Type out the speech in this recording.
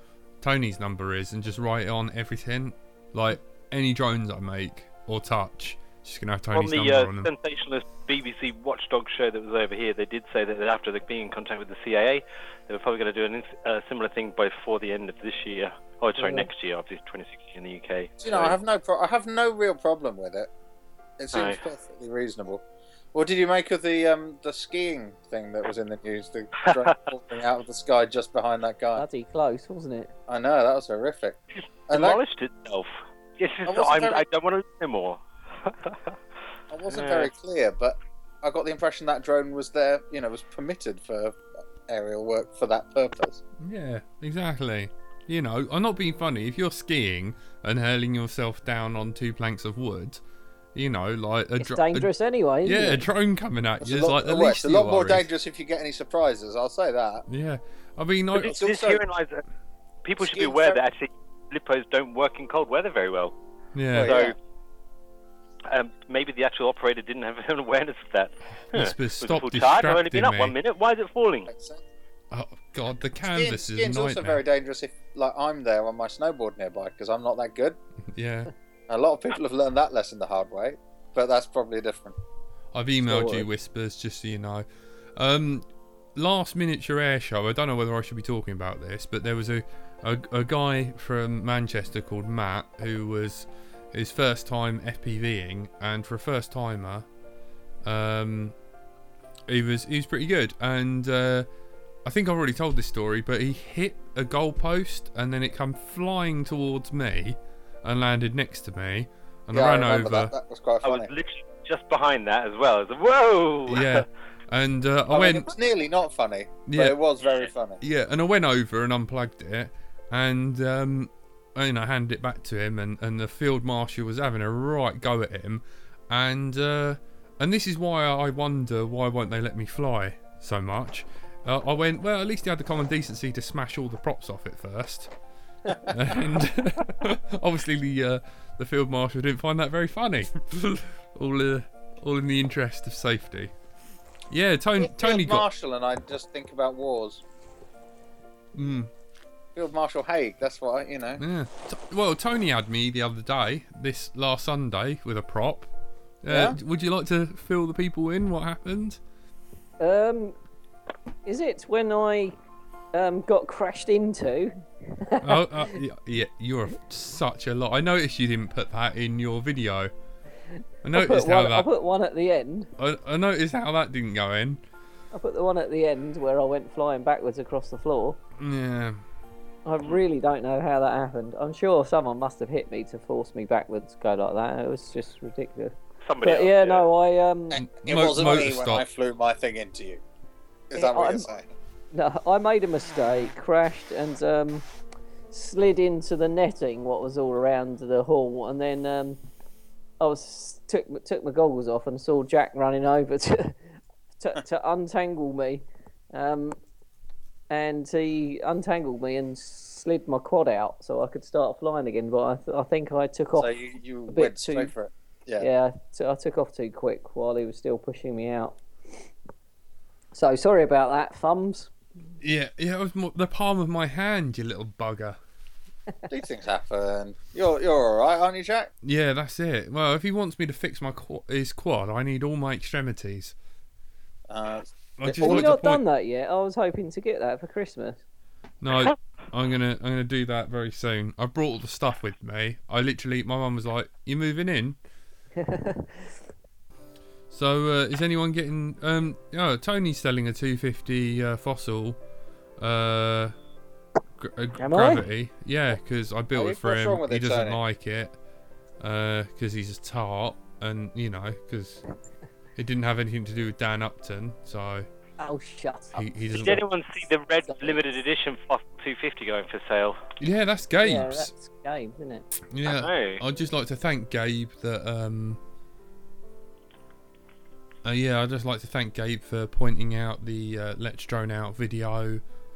Tony's number is and just write it on everything, like any drones I make or touch. She's gonna have on Tony's the number uh, on them. sensationalist BBC watchdog show that was over here, they did say that after the, being in contact with the CIA, they were probably going to do an, ins- a similar thing before the end of this year. Oh, sorry, Yeah. next year, obviously, 2016 in the UK. Do you know, I have no pro- I have no real problem with it. It seems Right. perfectly reasonable. What did you make of the um, the skiing thing that was in the news? The drone falling out of the sky just behind that guy. Bloody close, wasn't it? I know that was horrific. And that- demolished itself. It's just, I wasn't I'm, very- I don't want to know more. I wasn't Yeah. very clear, but I got the impression that drone was there. You know, was permitted for aerial work for that purpose. Yeah, exactly. You know, I'm not being funny. If you're skiing and hurling yourself down on two planks of wood, you know, like a It's dro- a- dangerous anyway. Isn't yeah, a it? drone coming at It's you a is lot, like the well, least it's a you lot more worry. dangerous if you get any surprises. I'll say that. Yeah, I mean, I, This, it's this also- herein lies that people should be Skiing aware very- that actually lippos don't work in cold weather very well. yeah, Well, So um, maybe the actual operator didn't have an awareness of that. Yes, but Was it stop full charge? I've only distracting been up me. one minute. Why is it falling? Makes sense. oh god, the Skiing- canvas is a skiing's nightmare. also very dangerous if, like, I'm there on my snowboard nearby because I'm not that good. Yeah, A lot of people have learned that lesson the hard way, but that's probably different. I've emailed Sorry. you whispers just so you know. Um, last miniature air show. I don't know whether I should be talking about this, but there was a a, a guy from Manchester called Matt who was his first time FPVing, and for a first timer, um, he was he was pretty good. And uh, I think I've already told this story, but he hit a goalpost and then it come flying towards me and landed next to me, and I I ran remember over. that. That was quite I was funny. literally just behind that as well. I was like, whoa! yeah. And uh, I I mean, went. it was nearly not funny, but Yeah. it was very funny. Yeah, and I went over and unplugged it, and um, and I handed it back to him, and, and the field marshal was having a right go at him, and uh, and this is why I wonder why won't they let me fly so much. Uh, I went well. At least he had the common decency to smash all the props off it first, and obviously the uh, the field marshal didn't find that very funny. all uh, all in the interest of safety. Yeah, Tony. Tony Field got. Marshal and I just think about wars. Mm, Field Marshal Haig, that's why, you know. Yeah. T- well, Tony had me the other day, this last Sunday, with a prop. Uh, Yeah? d- Would you like to fill the people in what happened? Um, is it when I um got crashed into? oh, uh, y- yeah, you're such a lot. I noticed you didn't put that in your video. I I put, noticed how one, I that. put one at the end. I, I noticed how that didn't go in. I put the one at the end where I went flying backwards across the floor. Yeah. I really don't know how that happened. I'm sure someone must have hit me to force me backwards, go like that. It was just ridiculous. Somebody But else, yeah, no, I um, It Mo- wasn't motor me when stop. I flew my thing into you. Is Yeah, that what I'm- you're saying? no, I made a mistake, crashed and um, slid into the netting, what was all around the hall, and then um, I was took m- took my goggles off and saw Jack running over to to, to untangle me, um, and he untangled me and slid my quad out so I could start flying again. But I, th- I think I took off. So you, you bit went too- straight for it. Yeah. Yeah, I t- I took off too quick while he was still pushing me out. So sorry about that, thumbs. Yeah, yeah, it was mo- the palm of my hand, you little bugger. These things happen. You're, you're alright, aren't you, Jack? Yeah, that's it. Well, if he wants me to fix my qu- his quad, I need all my extremities. Uh, I just Have you like to not point- done that yet? I was hoping to get that for Christmas. No, I'm gonna I'm gonna do that very soon. I brought all the stuff with me. I literally, my mum was like, "You moving in?" so uh, is anyone getting? Um, oh, Tony's selling a 250 uh, fossil. Uh, gr- uh, gr- Am I? gravity. Yeah, because I built Oh, it for what's wrong him. with He it, doesn't Tony? like it because he's a tart, and you know because it didn't have anything to do with Dan Upton, so Oh, shut up. he, he doesn't. Did anyone see the red limited edition Fox 250 going for sale? yeah, that's Gabe's. Yeah, that's games, isn't it? Yeah, I know. I'd just like to thank Gabe that. Um, uh, yeah, I'd just like to thank Gabe for pointing out the uh, Let's Drone Out video